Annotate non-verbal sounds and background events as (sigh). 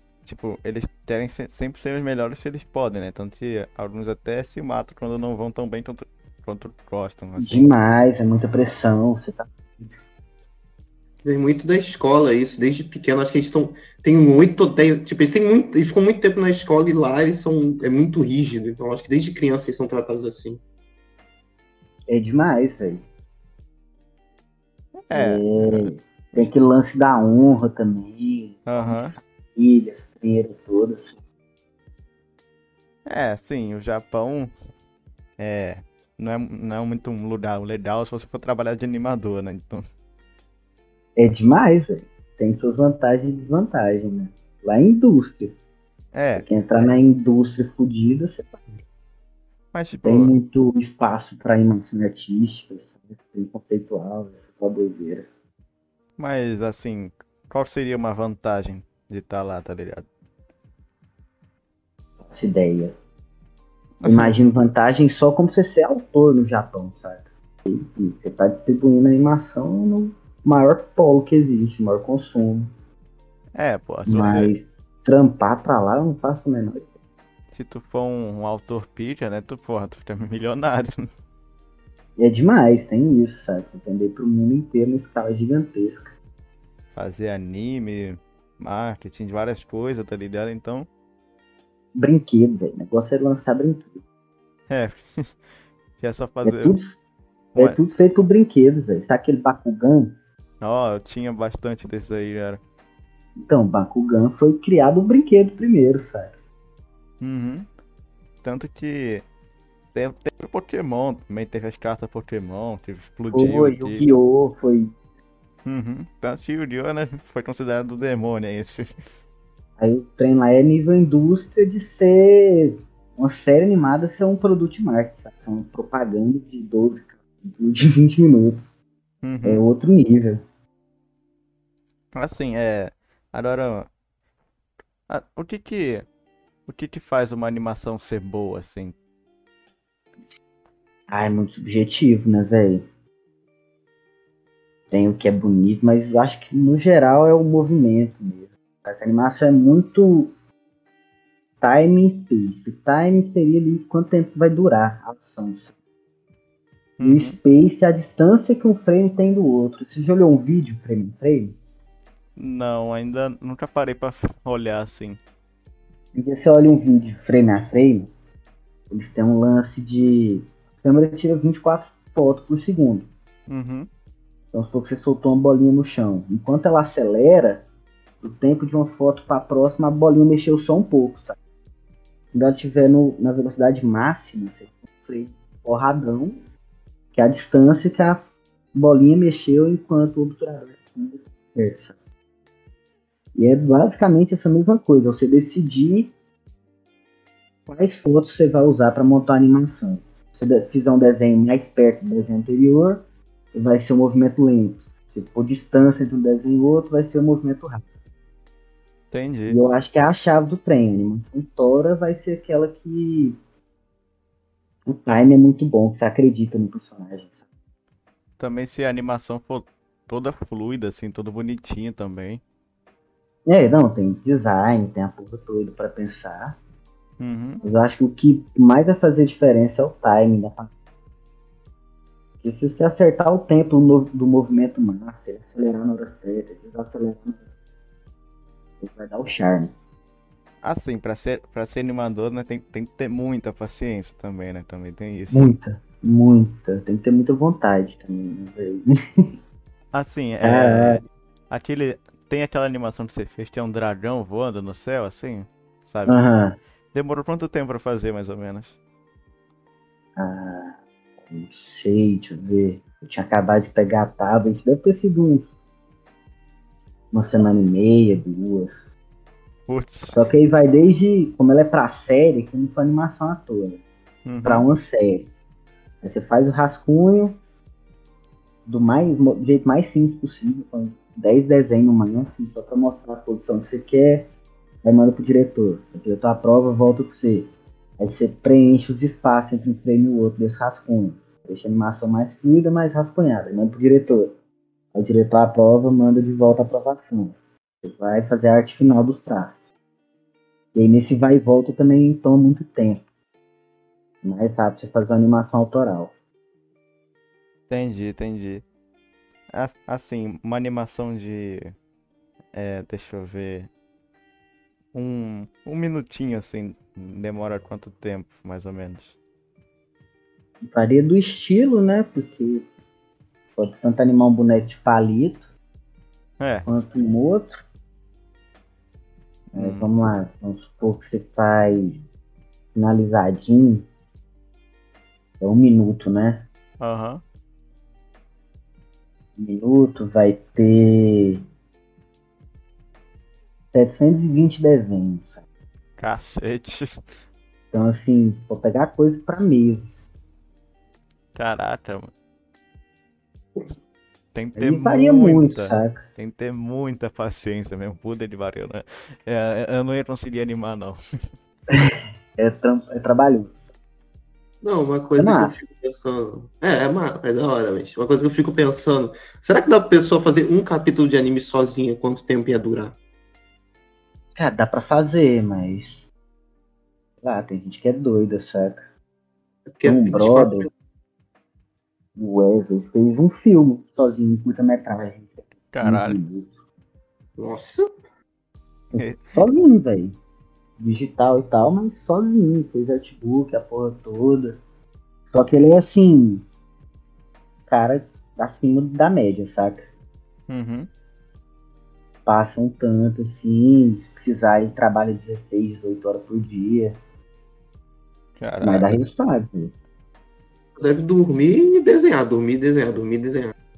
Tipo, eles querem se- sempre ser os melhores que eles podem, né? Tanto que alguns até se matam quando não vão tão bem quanto, quanto gostam, assim. Demais, é muita pressão. Você tá. Vem muito da escola isso, desde pequeno. Acho que eles estão. Tem muito. Tem, tipo, eles têm muito. Eles ficam muito tempo na escola e lá eles são. É muito rígido. Então acho que desde criança eles são tratados assim. É demais, velho. É, Tem aquele lance da honra também. aham. Ilha, dinheiro todo, assim. É, sim, o Japão é não é, não é muito um lugar legal se você for trabalhar de animador, né? Então, É demais, velho. Tem suas vantagens e desvantagens, né? Lá é indústria. é, Quer entrar na indústria fodida, você tá mas tipo, tem muito espaço para inovação artística, sabe? tem conceitual, né? só doideira. mas assim, qual seria uma vantagem de estar lá, tá ligado? essa ideia. Imagino vantagem só como você ser autor no Japão, sabe? E- e Você tá distribuindo animação no maior polo que existe, maior consumo. É, pô, se você Mas trampar pra lá eu não faço a menor ideia. se tu for um, um autor pitcher, né, tu porra, tu fica (laughs) milionário. né? E é demais, tem isso, sabe? Você Vender pro mundo inteiro numa escala gigantesca. Fazer anime, marketing, de várias coisas, tá ligado? Então, Brinquedo, velho. O negócio é lançar brinquedo. é, (laughs) que é só É fazer. tudo, é Ué. tudo feito por brinquedo, velho. Sabe aquele Bakugan? Ó, eu tinha bastante desses aí, cara. Então, Bakugan foi criado um brinquedo primeiro, sabe? Uhum. Tanto que teve, teve Pokémon, também teve as cartas Pokémon, que explodiu. Foi, que- o Guiô, foi. Uhum. Tanto que o Yu-Gi-Oh! né, foi considerado o demônio, é isso. (laughs) Aí o trem lá é nível indústria de ser uma série animada ser um produto de marketing, sabe? Uma propaganda de 12, de 20 minutos. É Uhum. outro nível. Assim, é. Agora, a- o que que. O que que faz uma animação ser boa, assim? Ah, é muito subjetivo, né, velho? Tem o que é bonito, mas eu acho que no geral é o movimento mesmo. Essa animação é muito time e space. O time seria ali quanto tempo vai durar a ação. E Uhum. o space é a distância que um frame tem do outro. Você já olhou um vídeo frame em frame? Não, ainda nunca parei pra olhar assim. Um dia você olha um vídeo frame a frame, eles têm um lance de. A câmera tira 24 fotos por segundo. Uhum. Então, se você soltou uma bolinha no chão, enquanto ela acelera, o tempo de uma foto para a próxima, a bolinha mexeu só um pouco, sabe? Quando ela estiver no- na velocidade máxima, você tem um freio porradão, que é a distância que a bolinha mexeu enquanto o obturador conversa. E é basicamente essa mesma coisa, você decidir quais fotos você vai usar para montar a animação. Se você de- fizer um desenho mais perto do desenho anterior, vai ser um movimento lento. Se for distância entre um desenho e outro, vai ser um movimento rápido. Entendi. E eu acho que é a chave do trem. A animação Tora vai ser aquela que o time é muito bom, que você acredita no personagem. sabe? Também se a animação for toda fluida, assim, toda bonitinha também. É, não, tem design, tem a porra toda pra pensar. Uhum. Mas eu acho que o que mais vai fazer diferença é o timing da parada. Porque se você acertar o tempo no- do movimento master, acelerar na hora certa, desacelerar na hora certa, vai dar o charme. Assim, pra ser, pra ser animador, né, tem, tem que ter muita paciência também, né? Também tem isso. Muita, muita. Tem que ter muita vontade também, né, velho? Assim, É. é. Aquele. Tem aquela animação que você fez, tem um dragão voando no céu, assim, sabe? Aham. Demorou quanto tempo pra fazer, mais ou menos? Ah, não sei, deixa eu ver. Eu tinha acabado de pegar a tábua, isso deve ter sido um- uma semana e meia, duas. Putz. Só que aí vai desde, como ela é pra série, que não foi animação à toa, né? Uhum. pra uma série. Aí você faz o rascunho do, mais, do jeito mais simples possível, com 10 desenhos numa mão, assim, só pra mostrar a produção que você quer, aí manda pro diretor. O diretor aprova, volta pra você. Aí você preenche os espaços entre um frame e o outro desse rascunho. Deixa a animação mais fluida, mais rascunhada. Aí manda pro diretor. Aí o diretor aprova, manda de volta a aprovação. Você vai fazer a arte final dos traços. E aí nesse vai e volta também toma muito tempo mais rápido você fazer uma animação autoral. um. Entendi, entendi. A- Assim, uma animação de. É, deixa eu ver. Um, um minutinho assim, demora quanto tempo, mais ou menos? Varia do estilo, né? Porque pode tanto animar um boneco de palito É, quanto um outro. É, Hum. Vamos lá, vamos supor que você faz finalizadinho. É um minuto, né? aham. Um minuto vai ter 720 desenhos. sabe? Cacete. (laughs) Então assim, vou pegar coisa pra mesa. Caraca, mano. Tem que ter Aí varia muito, É muita. saca? Tem que ter muita paciência mesmo. Puta de barulho, né? É, eu não ia conseguir animar, não. É, tram- é trabalhoso. Não, uma coisa É que eu massa. fico pensando. É, é, ma- é da hora, mas uma coisa que eu fico pensando. Será que dá pra pessoa fazer um capítulo de anime sozinha? Quanto tempo ia durar? Cara, Ah, dá pra fazer, mas. sei Lá, tem gente que é doida, saca? É né? Porque um 24 brother, o Wesley, fez um filme sozinho, curta-metragem. Caralho. Uhum. Nossa, Sozinho, velho. Digital e tal, mas sozinho. Fez artbook, a porra toda. Só que ele é assim. Cara, acima da média, saca? Uhum. Passa um tanto, assim. Se precisar, ele trabalha 16, 18 horas por dia. Mas dá Caraca. resultado, velho. deve dormir e desenhar, dormir e desenhar, dormir e desenhar.